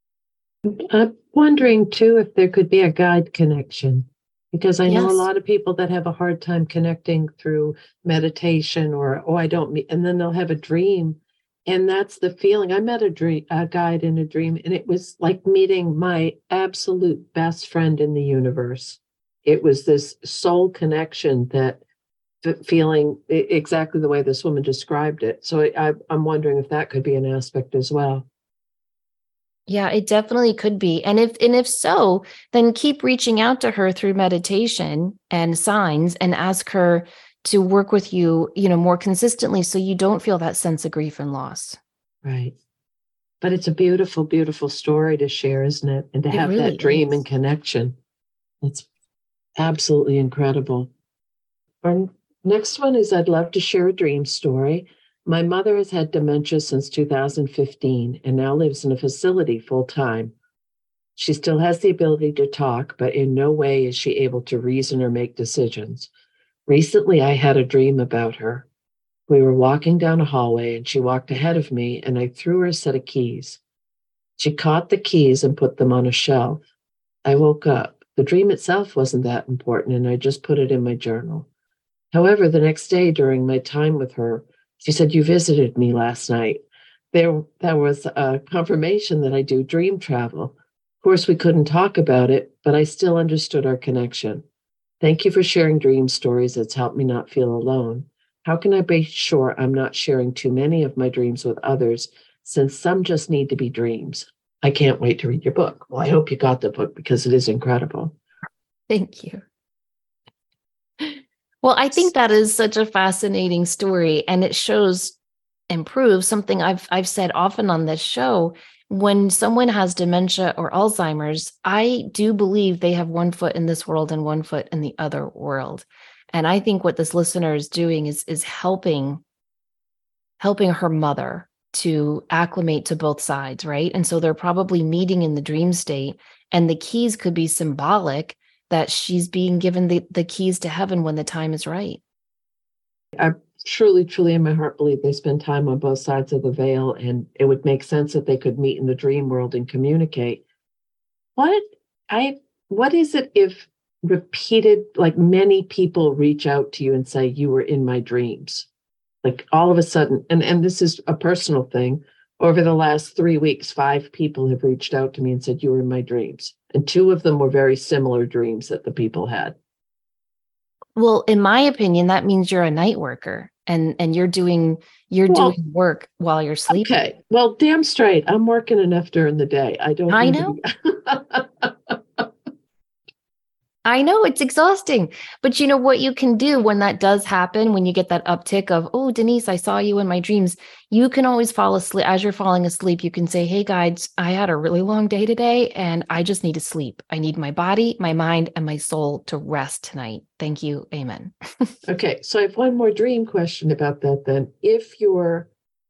I'm wondering too if there could be a guide connection because I know a lot of people that have a hard time connecting through meditation or oh I don't meet and then they'll have a dream and that's the feeling. I met a dream a guide in a dream and it was like meeting my absolute best friend in the universe. It was this soul connection that feeling exactly the way this woman described it. So I, I'm wondering if that could be an aspect as well. Yeah, it definitely could be. And if and if so, then keep reaching out to her through meditation and signs and ask her to work with you, you know, more consistently so you don't feel that sense of grief and loss. Right. But it's a beautiful, beautiful story to share, isn't it? And to it have really that dream is. and connection. It's absolutely incredible. Our next one is I'd love to share a dream story. My mother has had dementia since 2015 and now lives in a facility full time. She still has the ability to talk, but in no way is she able to reason or make decisions. Recently, I had a dream about her. We were walking down a hallway and she walked ahead of me, and I threw her a set of keys. She caught the keys and put them on a shelf. I woke up. The dream itself wasn't that important, and I just put it in my journal. However, the next day during my time with her, she said, You visited me last night. There, that was a confirmation that I do dream travel. Of course, we couldn't talk about it, but I still understood our connection. Thank you for sharing dream stories. It's helped me not feel alone. How can I be sure I'm not sharing too many of my dreams with others since some just need to be dreams? I can't wait to read your book. Well, I hope you got the book because it is incredible. Thank you. Well, I think that is such a fascinating story and it shows and proves something I've I've said often on this show. When someone has dementia or Alzheimer's, I do believe they have one foot in this world and one foot in the other world. And I think what this listener is doing is is helping helping her mother to acclimate to both sides, right? And so they're probably meeting in the dream state and the keys could be symbolic that she's being given the, the keys to heaven when the time is right. I truly, truly in my heart believe they spend time on both sides of the veil, and it would make sense that they could meet in the dream world and communicate. What I what is it if repeated, like many people reach out to you and say, You were in my dreams. Like all of a sudden, and, and this is a personal thing. Over the last three weeks, five people have reached out to me and said, You were in my dreams. And two of them were very similar dreams that the people had. Well, in my opinion, that means you're a night worker and and you're doing you're well, doing work while you're sleeping. Okay. Well, damn straight. I'm working enough during the day. I don't I know. I know it's exhausting. But you know what you can do when that does happen, when you get that uptick of, oh, Denise, I saw you in my dreams. You can always fall asleep. As you're falling asleep, you can say, hey, guides, I had a really long day today and I just need to sleep. I need my body, my mind, and my soul to rest tonight. Thank you. Amen. okay. So I have one more dream question about that then. If you're,